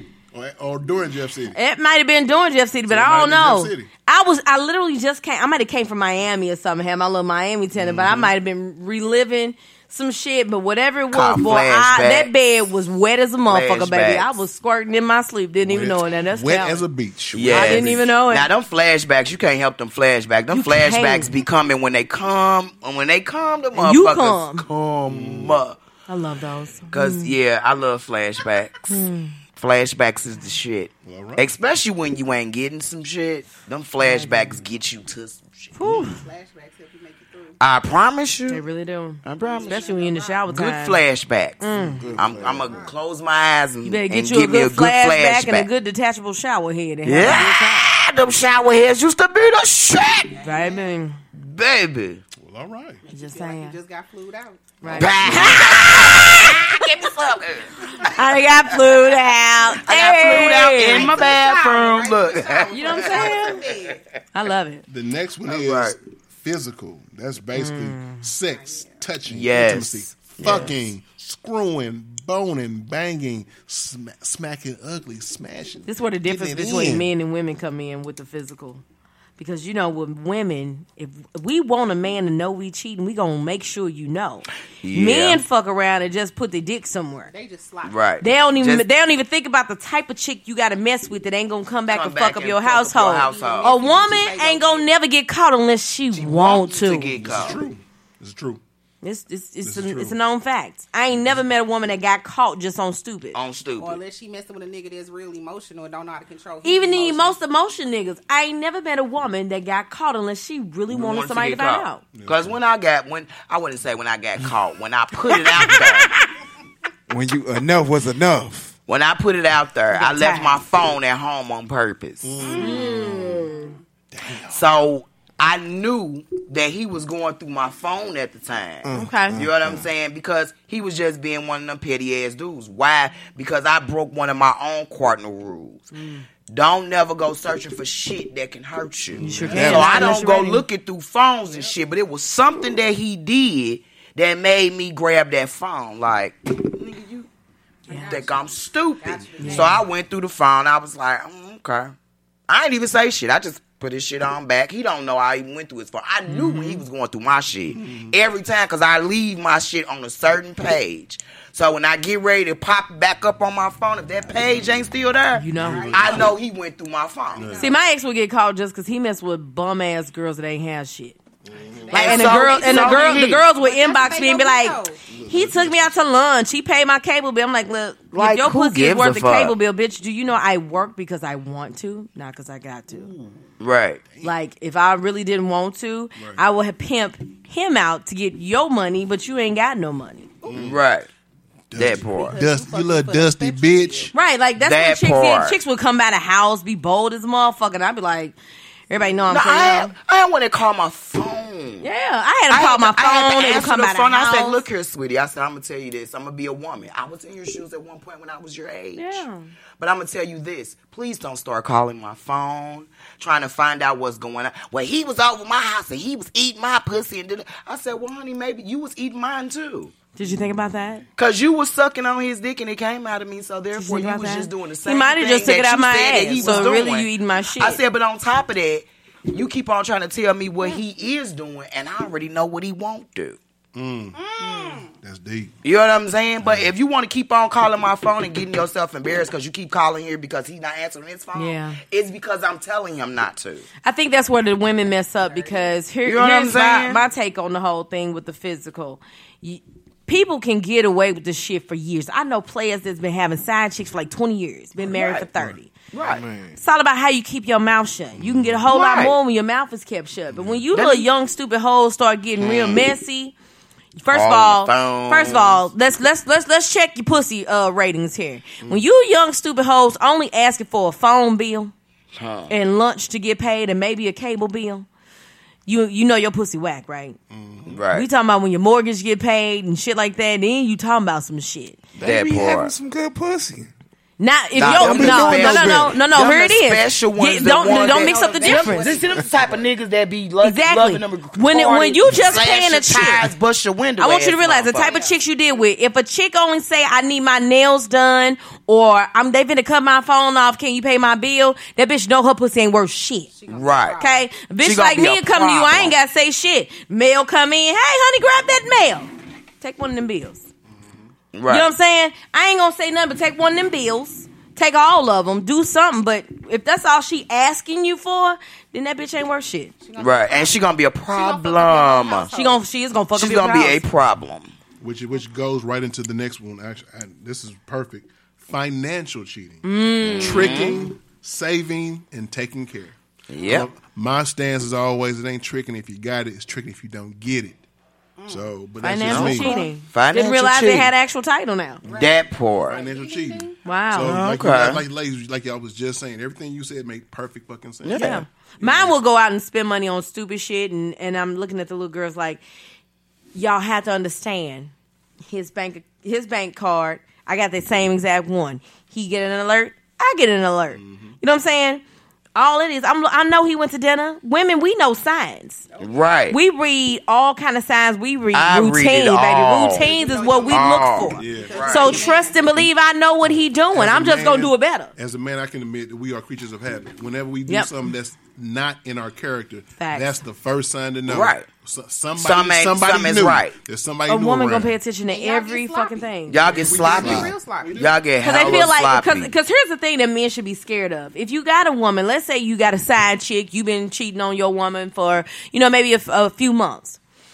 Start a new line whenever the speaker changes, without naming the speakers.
or, or during Jeff City?
It might have been doing Jeff City, but
it
I don't
might have been
know.
Jeff City.
I was I literally just came. I might have came from Miami or something. Had my little Miami tenant,
Mm-hmm.
but I might have been reliving some shit. But whatever it was,
Caught
boy, I, that
flashbacks.
bed was wet as a motherfucker, baby.
Flashbacks.
I was squirting in my sleep. Didn't even know it. Now that's
wet
valid.
as a beach. Wet
Yes.
as a
didn't
beach.
even know it.
Now them flashbacks, you can't help them flashbacks. Them
You
flashbacks
can't.
be coming when they come, and when they come, the motherfuckers
you Mm.
come. up.
I love those.
Cause yeah, I love flashbacks.
Mm.
Flashbacks is the shit,
All right.
especially when you ain't getting some shit. Them
Mm.
flashbacks get you to some shit.
Flashbacks help you make it through.
I promise you.
They really do,
I promise.
especially when you in the shower
good
time. Mm.
flashbacks. I'm, I'm gonna close my eyes and,
You better
and
get you a
give me a
good
good
flashback
flashback.
and a good detachable shower head. and have a good time.
yeah, them shower heads used to be the shit,
Baby.
baby.
Well, all right.
Just
Feel like
saying.
you just got flued out.
right.
Give me some.
I got flued out.
I got flued out
Hey.
in my bathroom. Look.
You know what I'm saying? I love it.
The next one
All
is
right.
physical. That's basically sex, touching,
Yes.
intimacy, fucking, screwing, boning, banging, sma smacking, ugly, smashing.
This is where the difference
Getting it
between
in.
men and women come in with the physical. Because you know, with women, if we want a man to know we cheating, we gonna make sure you know.
Yeah.
Men fuck around and just put their dick somewhere.
They just slap.
Right.
They don't even
Just-
they don't even think about the type of chick you got to mess with that ain't gonna come back
Come
and
back
fuck up
and
your
fuck up
household.
your household.
A woman ain't gonna never get caught unless she, want to.
to get
This is
caught.
true. This is true.
It's it's it's,
This is
a,
true.
it's a known fact. I ain't never met a woman that got caught just on stupid.
On
Or
stupid.
unless she messing with a nigga that's real emotional and don't know how to control. his
Even the
emotions.
most emotion niggas, I ain't never met a woman that got caught unless she really wanted
Wants
somebody to,
get
find
caught.
out.
Cause when I got when I wouldn't say when I got caught when I put it out there
When you enough was enough.
when I put it out there I
time.
left my phone at home on purpose. So I knew that he was going through my phone at the time.
Okay.
You know what I'm saying? Because he was just being one of them petty ass dudes. Why? Because I broke one of my own cardinal rules.
Mm.
Don't never go searching for shit that can hurt you.
sure
so
can.
I
Unless
don't
you're
go
ready.
looking through phones and shit, but it was something that he did that made me grab that phone. Like, nigga, you, you think I'm stupid. So I went through the phone. I was like, mm, okay. I ain't even say shit. I just put his shit on back. He don't know I even went through his phone. I knew
Mm-hmm.
when he was going through my shit every time because I leave my shit on a certain page. So when I get ready to pop back up on my phone, if that page ain't still there,
You know.
I know he went through my phone.
See, my ex would get caught just because he messed with bum ass girls that ain't have shit. Like, and,
And so-
the girl and
so
the girl
did
the
he.
girls would inbox
they
me and be
don't
like,
know.
"He took me out to lunch. He paid my cable bill." I'm like, "Look,
Like,
if your
who
pussy
gives
is
a
worth the
fuck?
cable bill, bitch. Do you know I work because I want to, not because I got to?
Right.
Like, if I really didn't want to, I would have pimp him out to get your money, but you ain't got no money."
Right. That part.
Dust, you little dusty bitch.
Right, like that's
That
what chicks
part.
did. Chicks would come by the house, be bold as motherfucker, and I'd be like, everybody know I'm
No,
saying.
I I want to call my phone.
yeah, I had to call my
had to- I had to
phone and
answer
come
the
by the
phone.
house.
I said, "Look here, sweetie. I said I'm gonna tell you this. I'm gonna be a woman. I was in your shoes at one point when I was your age.
Yeah.
But I'm gonna tell you this. Please don't start calling my phone, trying to find out what's going on. Well, he was over my house and he was eating my pussy and did. I said, well, honey, maybe you was eating mine too."
Did you think about that?
Cause you was sucking on his dick and it came out of me, so therefore
think
you
about
was
that?
just doing the
He
same.
might have
thing
just took it
that
out
you
my
said that
ass,
he
so
was
really
doing.
you eating my shit.
I said, but on top of that, you keep on trying to tell me what he is doing, and I already know what he won't do.
That's deep.
You know what I'm saying? But if you want to keep on calling my phone and getting yourself embarrassed because you keep calling here because he's not answering his phone,
Yeah.
it's because I'm telling him not to.
I think that's where the women mess up because here,
You know what I'm
here's my,
saying?
my take on the whole thing with the physical. You, people can get away with this shit for years. I know players that's been having side chicks for like 20 years, been married for
Right.
30.
Right.
It's all about how you keep your mouth shut. You can get a whole lot
Right.
more when your mouth is kept shut. But when you
That
little
is- Mm.
young stupid hoes start getting real messy, first of
All
all,
the phones.
first of all, let's let's let's let's check your pussy uh, ratings here. When you young stupid hoes only asking for a phone bill and lunch to get paid and maybe a cable bill, you you know your pussy whack, right? We
Right.
talking about when your mortgage get paid and shit like that. Then you talking about some shit.
that
Be having
part.
some good pussy.
Not if
Nah,
yo,
them the
no, no,
special-
no, no, no, no.
them
Here
the
it is.
Special ones.
Yeah,
the
don't
ones
don't
that-
mix up the
Them-
difference.
This is the type of niggas that be lo-
Exactly.
loving them.
When it- when you
retarded,
just
slash
paying a
your
chick,
tires, bust your window.
I want you to
ass
realize the type
motherfucker.
of chicks you deal with. If a chick only say, "I need my nails done," or "I'm they finna cut my phone off," can you pay my bill? That bitch know her pussy ain't worth shit.
Right.
Okay, a
She
bitch
gonna
like
be
me
a
will come to you. I
problem.
ain't gotta say shit. Mail come in. Hey, honey, grab that mail. Take one of them bills.
Right.
You know what I'm saying? I ain't gonna say nothing, but take one of them bills. Take all of them. Do something. But if that's all she asking you for, then that bitch ain't worth shit.
Right. And she gonna be a problem.
She gon' she is gonna fuck
She's
up your
gonna be a
house.
problem.
Which which goes right into the next one. Actually, I, this is perfect. Financial cheating,
Mm.
Mm-hmm. tricking, saving, and taking care.
Yep.
My stance is always: it ain't tricking if you got it. It's tricking if you don't get it. So, but that's just
Financial
me.
cheating.
Financial
Didn't realize
cheating.
it had an actual title now.
That part.
Financial cheating.
Wow.
So, like,
Okay.
like, like, ladies- like y'all was just saying, everything you said made perfect fucking sense.
Yeah. Mine will go out and spend money on stupid shit and, and I'm looking at the little girls like y'all have to understand his bank his bank card, I got the same exact one. He get an alert, I get an alert.
Mm-hmm.
You know what I'm saying? All it is, I'm, I know he went to dinner. Women, we know signs.
Right.
We read all kind of signs. We read
I read it
routines,
all. Oh,
baby. Routines is what we
All.
look for.
Yeah.
Right.
So trust and believe. I know what he doing.
As a
I'm just gonna
man-
do it better.
As a man, I can admit that we are creatures of habit. Whenever we do
Yep.
something that's not in our character,
Facts.
that's the first sign to know.
Right.
So, somebody,
Some ain't-
somebody
some is
new.
right.
There's somebody
A
new
woman
around.
gonna pay attention to
y'all
every
get sloppy.
fucking thing.
Y'all get
Get
sloppy.
real sloppy.
Y'all get
Because
hella
they feel like
sloppy.
because here's the thing that men should be scared of. If you got a woman, let's say you got a side chick, you've been cheating on your woman for you know maybe a, f- a few months.